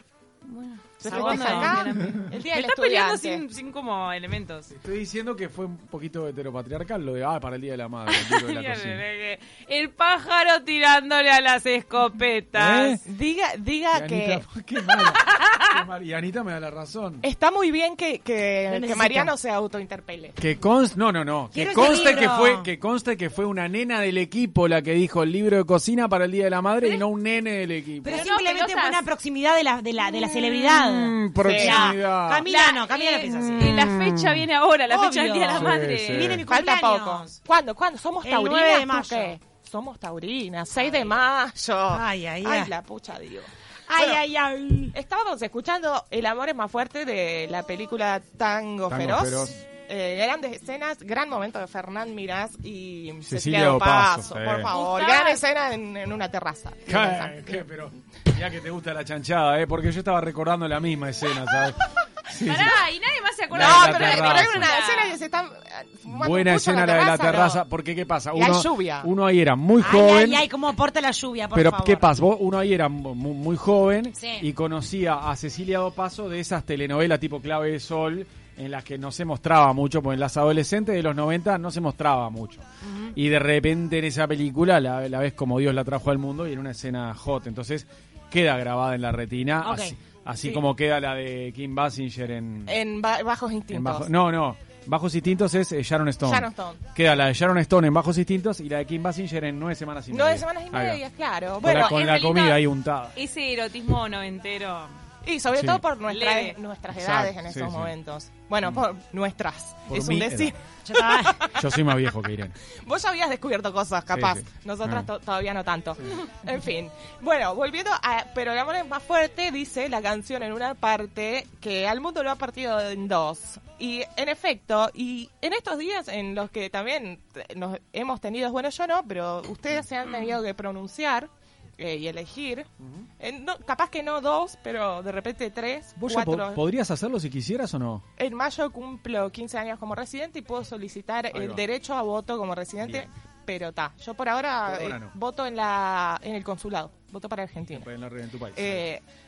Se Sabor festeja no, acá mira, el Día Me del estás peleando Estudiante. sin, sin como elementos. Estoy diciendo que fue un poquito heteropatriarcal lo de, ah, para el Día de la Madre, el libro de la cocina. El pájaro tirándole a las ¿Eh? escopetas. Eh, Diga, diga Y que Anita, qué mala. Qué mala. Y Anita me da la razón. está muy bien que, que, Lo que necesito. Mariano se autointerpele. Que conste, no, no, no, que Quiero ese conste que libro. fue que conste que fue una nena del equipo la que dijo el libro de cocina para el Día de la Madre y no un nene del equipo. Pero, Pero no, simplemente pero por una esas- proximidad de la, de la, de la celebridad. Mm, proximidad. Ya. Cami- Mira, no, Camila la piensa así. eh, La fecha viene ahora, la fecha del Obvio. Día de la Sí, Madre. sí. Viene mi Falta cumpleaños. poco. ¿Cuándo? ¿Cuándo? ¿Somos El taurinas? 9 de ¿Tú mayo. qué? Somos taurinas. 6 de mayo. Ay, ay, ay. la pucha, digo. Ay, Bueno, ay, ay. Estábamos escuchando El amor es más fuerte de la película Tango, Tango Feroz. Feroz. Eh, grandes escenas, gran momento de Fernán Mirás y Cecilia Cecilia Opazo, Opaso, sí. por favor. Gustavo. Gran escena en, en una terraza. Ay, qué, pero mirá que te gusta la chanchada, eh, porque yo estaba recordando la misma escena, ¿sabes? Sí, sí. Pará, y nadie más se No, acuerda La de de la pero, pero terraza. hay una escena que se están Buena escena la de la terraza, porque qué pasa, Y hay uno, lluvia. uno ahí era muy Ay, joven. ay, ay, cómo aporta la lluvia, por Pero favor. qué pasa, Vos- uno ahí era mu- muy, joven Sí. y conocía a Cecilia Dopaso de esas telenovelas tipo Clave de Sol en las que no se mostraba mucho, porque en las adolescentes de los 90 no se mostraba mucho. Y de repente en esa película la, la ves como Dios la trajo al mundo y en una escena hot, entonces queda grabada en la retina, Ok. así, así Sí. Eh, como queda la de Kim Basinger en... En ba- Bajos en Instintos. Bajo- no, no, Bajos Instintos es eh, Sharon Stone. Sharon Stone. Queda la de Sharon Stone en Bajos Instintos y la de Kim Basinger en Nueve Semanas y Nueve Media. semanas y Ahí va. media, claro. Con la- Bueno, con es la re lindo. comida ahí untada. Ese erotismo noventero. Y sobre Sí. todo por nuestra- e-, Leve. nuestras Exacto, edades en sí, estos sí. momentos. Bueno, por nuestras. Por es mi un decir. edad. Yo estaba- Yo soy más viejo que Irene. Vos ya habías descubierto cosas, capaz. sí. Nosotras Ah. to- todavía no tanto. En fin. Bueno, volviendo a... Pero el amor es más fuerte, dice la canción en una parte, que al mundo lo ha partido en dos. Y en efecto, y en estos días en los que también eh, nos hemos tenido, bueno, yo no, pero ustedes se han tenido que pronunciar eh, y elegir. Eh, no, capaz que no dos, pero de repente tres, ¿Vos ya po- cuatro. podrías hacerlo si quisieras o no? En mayo cumplo 15 años como residente y puedo solicitar Ahí el va. derecho a voto como residente, Bien. pero ta. Yo por ahora, Por ahora eh, no. voto en la en el consulado, voto para Argentina. en tu país. Eh,